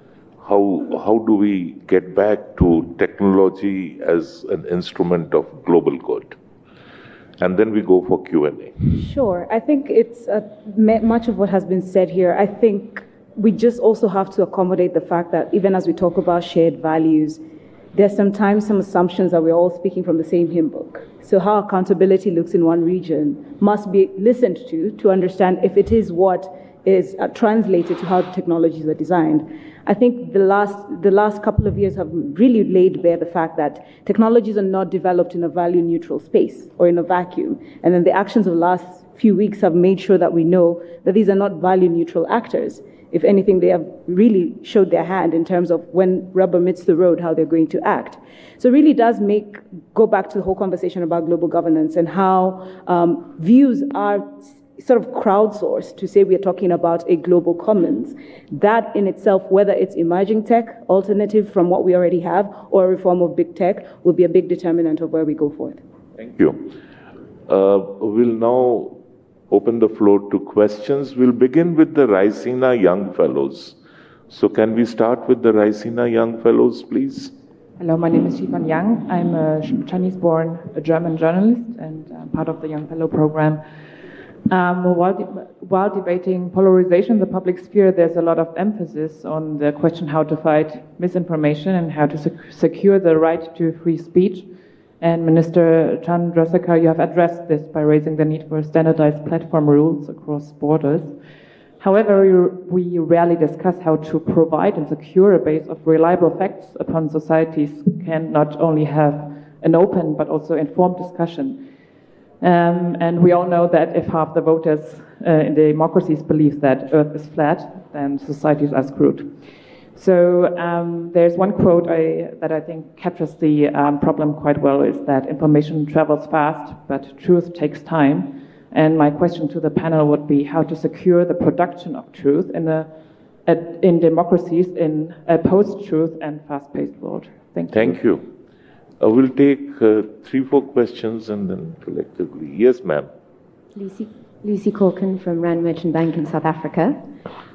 How, how do we get back to technology as an instrument of global good? And then we go for q&a sure. I think it's uh, much of what has been said here i think we just also have to accommodate the fact that even as we talk about shared values there's sometimes some assumptions that we're all speaking from the same hymn book. So how accountability looks in one region must be listened to to understand if it is what is uh, translated to how technologies are designed. I think the last, the last couple of years have really laid bare the fact that technologies are not developed in a value neutral space or in a vacuum. And then the actions of the last few weeks have made sure that we know that these are not value neutral actors. If anything, they have really showed their hand in terms of when rubber meets the road, how they're going to act. So it really does make, go back to the whole conversation about global governance and how um, views are sort of crowdsourced to say we're talking about a global commons. That in itself, whether it's emerging tech, alternative from what we already have, or a reform of big tech, will be a big determinant of where we go forward. Thank you. Uh, we'll now open the floor to questions. We'll begin with the Raisina Young Fellows. So, can we start with the Raisina Young Fellows, please? Hello, my name is Xifan Yang. I'm a Chinese born German journalist and I'm part of the Young Fellow program. Um, while, de while debating polarization in the public sphere, there's a lot of emphasis on the question how to fight misinformation and how to sec secure the right to free speech. And Minister Chandrasekhar, you have addressed this by raising the need for standardized platform rules across borders. However, we rarely discuss how to provide and secure a base of reliable facts upon societies can not only have an open but also informed discussion. Um, and we all know that if half the voters uh, in democracies believe that Earth is flat, then societies are screwed. So um, there's one quote I, that I think captures the um, problem quite well: is that information travels fast, but truth takes time. And my question to the panel would be how to secure the production of truth in a in democracies in a post-truth and fast-paced world. Thank you. Thank you. Uh, we'll take uh, three, four questions and then collectively. Yes, ma'am. Lucy, Lucy Corkin from Rand Merchant Bank in South Africa.